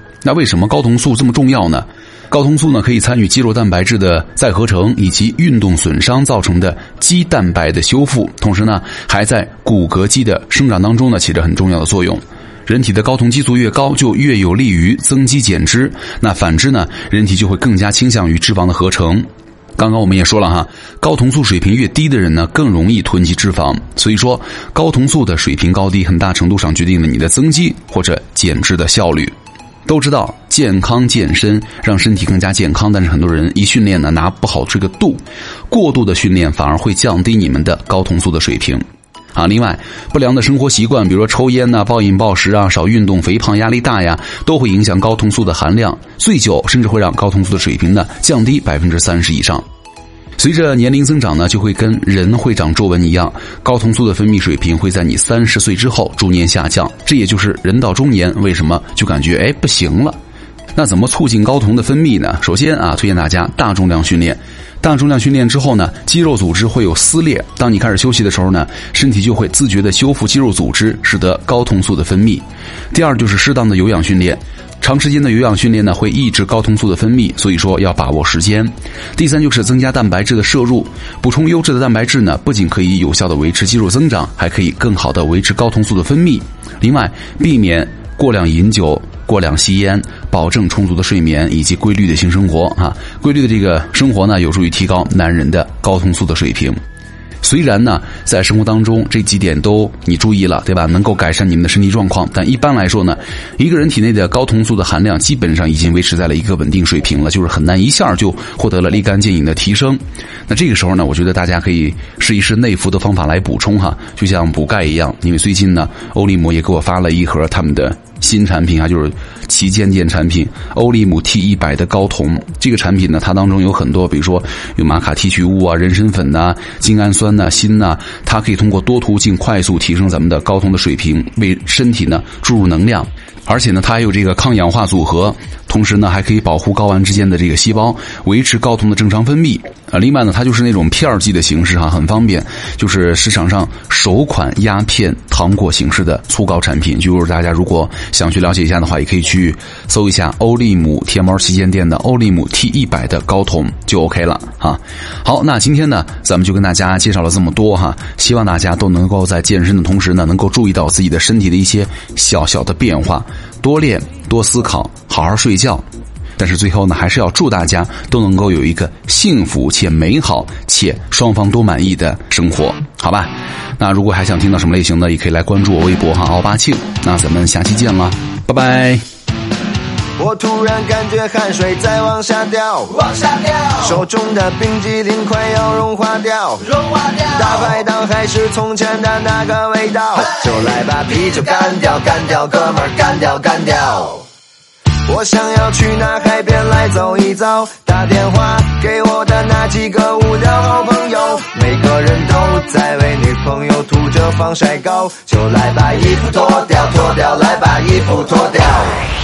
那为什么睾酮素这么重要呢？睾酮素呢，可以参与肌肉蛋白质的再合成以及运动损伤造成的肌蛋白的修复，同时呢，还在骨骼肌的生长当中呢起着很重要的作用。人体的睾酮激素越高，就越有利于增肌减脂。那反之呢，人体就会更加倾向于脂肪的合成。刚刚我们也说了哈，睾酮素水平越低的人呢，更容易囤积脂肪。所以说，睾酮素的水平高低，很大程度上决定了你的增肌或者减脂的效率。都知道健康健身让身体更加健康，但是很多人一训练呢拿不好这个度，过度的训练反而会降低你们的睾酮素的水平，啊，另外不良的生活习惯，比如说抽烟呐、暴饮暴食啊、少运动、肥胖、压力大呀，都会影响睾酮素的含量，醉酒甚至会让睾酮素的水平呢降低百分之三十以上。随着年龄增长呢，就会跟人会长皱纹一样，睾酮素的分泌水平会在你三十岁之后逐年下降。这也就是人到中年为什么就感觉哎不行了。那怎么促进睾酮的分泌呢？首先啊，推荐大家大重量训练。大重量训练之后呢，肌肉组织会有撕裂。当你开始休息的时候呢，身体就会自觉的修复肌肉组织，使得睾酮素的分泌。第二就是适当的有氧训练。长时间的有氧训练呢，会抑制睾酮素的分泌，所以说要把握时间。第三就是增加蛋白质的摄入，补充优质的蛋白质呢，不仅可以有效的维持肌肉增长，还可以更好的维持睾酮素的分泌。另外，避免过量饮酒、过量吸烟，保证充足的睡眠以及规律的性生活啊，规律的这个生活呢，有助于提高男人的睾酮素的水平。虽然呢，在生活当中这几点都你注意了，对吧？能够改善你们的身体状况，但一般来说呢，一个人体内的睾酮素的含量基本上已经维持在了一个稳定水平了，就是很难一下就获得了立竿见影的提升。那这个时候呢，我觉得大家可以试一试内服的方法来补充哈，就像补钙一样。因为最近呢，欧利姆也给我发了一盒他们的。新产品啊，就是旗舰店产品欧利姆 T 一百的高酮这个产品呢，它当中有很多，比如说有玛卡提取物啊、人参粉呐、精氨酸呐、锌呐，它可以通过多途径快速提升咱们的睾酮的水平，为身体呢注入能量。而且呢，它还有这个抗氧化组合，同时呢，还可以保护睾丸之间的这个细胞，维持睾酮的正常分泌。啊，另外呢，它就是那种片剂的形式哈，很方便，就是市场上首款鸦片糖果形式的粗膏产品。就是大家如果想去了解一下的话，也可以去搜一下欧利姆天猫旗舰店的欧利姆 T 一百的睾酮就 OK 了哈。好，那今天呢，咱们就跟大家介绍了这么多哈，希望大家都能够在健身的同时呢，能够注意到自己的身体的一些小小的变化。多练，多思考，好好睡觉。但是最后呢，还是要祝大家都能够有一个幸福且美好且双方都满意的生活，好吧？那如果还想听到什么类型的，也可以来关注我微博哈，奥巴庆。那咱们下期见了，拜拜。我突然感觉汗水在往下掉，往下掉，手中的冰激凌快要融化掉，融化掉，大排档还是从前的那个味道，就来把啤酒干掉，干掉，哥们儿干掉，干掉。我想要去那海边来走一遭，打电话给我的那几个无聊好朋友，每个人都在为女朋友涂着防晒膏，就来把衣服脱掉，脱掉，来把衣服脱掉。